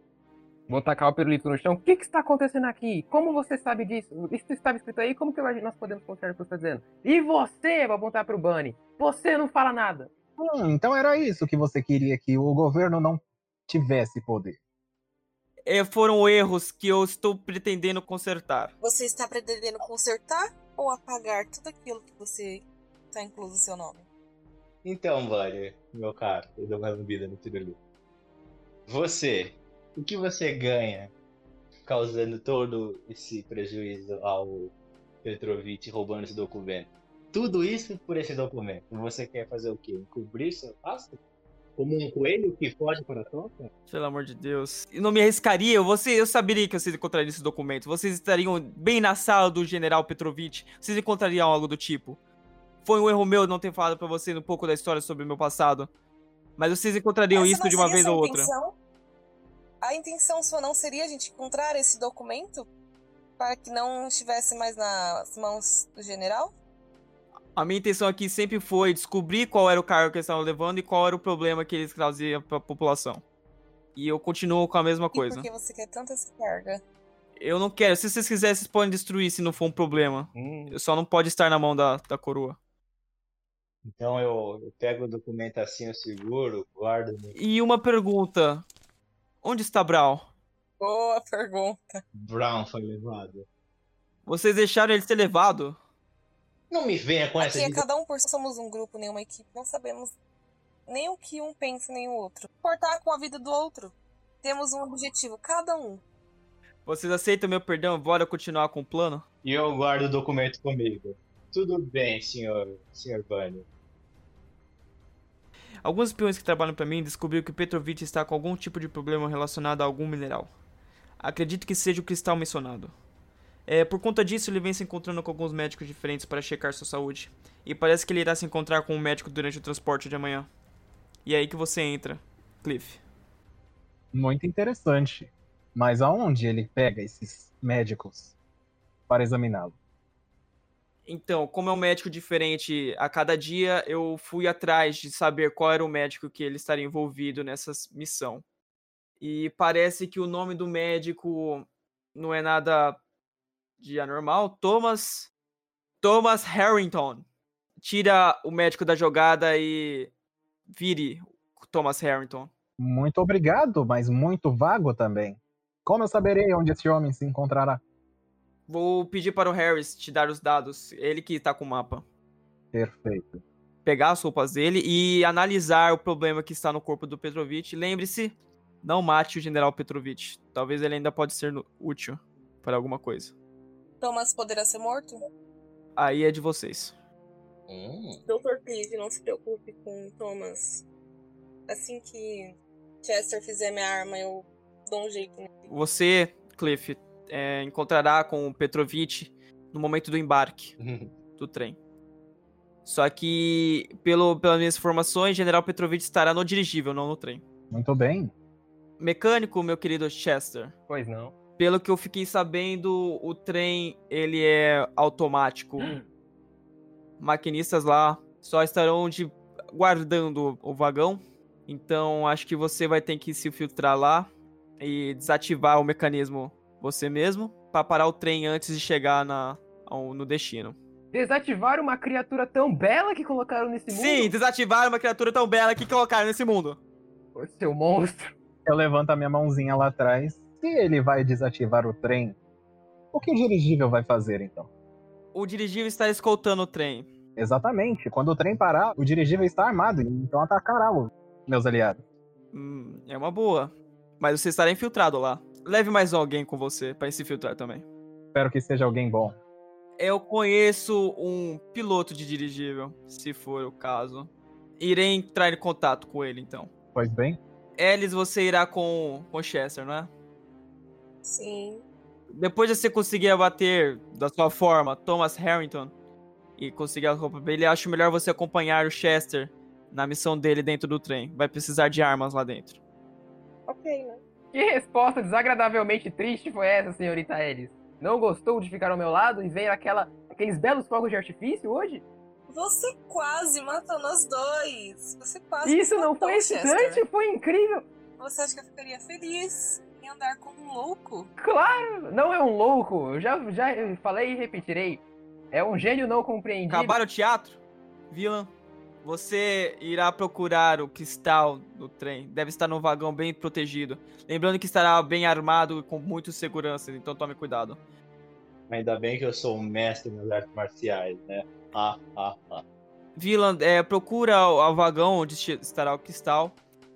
Vou tacar o pirulito no chão. O que que está acontecendo aqui? Como você sabe disso? Isso estava escrito aí? Como que eu- nós podemos confiar no que você está dizendo? E você, vou apontar pro Bunny. Você não fala nada. Hum, então era isso que você queria que o governo não tivesse poder. É, foram erros que eu estou pretendendo consertar. Você está pretendendo consertar ou apagar tudo aquilo que você está incluso no seu nome? Então, Vani, meu caro, eu dou uma lambida no pirulito. Você, o que você ganha causando todo esse prejuízo ao Petrovich roubando esse documento? Tudo isso por esse documento. Você quer fazer o quê? Encobrir seu rastro? Como um coelho que foge para a toca? Pelo amor de Deus. Eu não me arriscaria, você, eu saberia que vocês encontrariam esse documento. Vocês estariam bem na sala do general Petrovich. Vocês encontrariam algo do tipo. Foi um erro meu não ter falado pra vocês um pouco da história sobre o meu passado. Mas vocês encontrariam Essa isso não de uma seria vez sua ou outra. intenção? A intenção sua não seria a gente encontrar esse documento para que não estivesse mais nas mãos do general? A minha intenção aqui sempre foi descobrir qual era o cargo que eles estavam levando e qual era o problema que eles traziam pra população. E eu continuo com a mesma E coisa. por que você quer tanta essa carga? Eu não quero. Se vocês quiserem, vocês podem destruir se não for um problema. Eu Só não pode estar na mão da, da coroa. Então eu, eu pego o documento assim, eu seguro, guardo no E uma pergunta: Onde está Brau? Boa pergunta. Brown foi levado. Vocês deixaram ele ser levado? Não me venha com essa Aqui é de cada um por somos um grupo, nenhuma equipe. Não sabemos nem o que um pensa, nem o outro. Importar com a vida do outro. Temos um objetivo, cada um. Vocês aceitam meu perdão? Bora continuar com o plano? E eu guardo o documento comigo. Tudo bem, senhor, senhor Bunny. Alguns peões que trabalham para mim descobriram que Petrovich está com algum tipo de problema relacionado a algum mineral. Acredito que seja o cristal mencionado. É, por conta disso, ele vem se encontrando com alguns médicos diferentes para checar sua saúde. E parece que ele irá se encontrar com um médico durante o transporte de amanhã. E é aí que você entra, Cliff. Muito interessante. Mas aonde ele pega esses médicos para examiná-lo? Então, como é um médico diferente a cada dia, eu fui atrás de saber qual era o médico que ele estaria envolvido nessa s- missão. E parece que o nome do médico não é nada de anormal. Thomas. Thomas Harrington. Tira o médico da jogada e vire o Thomas Harrington. Muito obrigado, mas muito vago também. Como eu saberei onde esse homem se encontrará? Vou pedir para o Harris te dar os dados. Ele que tá com o mapa. Perfeito. pegar as roupas dele e analisar o problema que está no corpo do Petrovic. Lembre-se, não mate o General Petrovic. Talvez ele ainda pode ser nu- útil para alguma coisa. Thomas poderá ser morto? Aí é de vocês. Hum, Dr. Clive, não se preocupe com Thomas. Assim que Chester fizer minha arma, eu dou um jeito. Você, Cliff, é, eh, encontrará com o Petrovic no momento do embarque do trem. Só que, pelo, pelas minhas informações, General Petrovich estará no dirigível, não no trem. Muito bem. Mecânico, meu querido Chester. Pois não. Pelo que eu fiquei sabendo, o trem ele é automático. Hum. Maquinistas lá só estarão de guardando o vagão. Então acho que você vai ter que se filtrar lá e desativar o mecanismo você mesmo para parar o trem antes de chegar na, ao- no destino. Desativaram uma criatura tão bela que colocaram nesse mundo. Sim, desativar uma criatura tão bela que colocaram nesse mundo. Ô, Seu monstro. Eu levanto a minha mãozinha lá atrás. Se ele vai desativar o trem, o que o dirigível vai fazer então? O dirigível está escoltando o trem. Exatamente. Quando o trem parar, o dirigível está armado, então atacará os meus aliados. Hum, é uma boa. Mas você estará infiltrado lá. Leve mais alguém com você para se filtrar também. Espero que seja alguém bom. Eu conheço um piloto de dirigível, se for o caso. Irei entrar em contato com ele, então. Pois bem, Ellis, você irá com, com o Chester, não é? Sim. Depois de você conseguir abater da sua forma Thomas Harrington e conseguir a roupa dele, acho melhor você acompanhar o Chester na missão dele dentro do trem. Vai precisar de armas lá dentro. Ok, né? Que resposta desagradavelmente triste foi essa, senhorita Ellis? Não gostou de ficar ao meu lado e veio aquela, aqueles belos fogos de artifício hoje? Você quase matou nós dois. Você quase Isso me não matou, foi Chester. excitante? Foi incrível! Você acha que eu ficaria feliz em andar com um louco? Claro! Não é um louco! Eu já, já falei e repetirei. É um gênio não compreendido. Acabar o teatro? Villain, você irá procurar o cristal do trem. Deve estar num vagão bem protegido. Lembrando que estará bem armado e com muito segurança, então tome cuidado. Ainda bem que eu sou um mestre nas artes marciais, né? Ah, ah, ah. Villain, é, procura o, o vagão onde che- estará o cristal.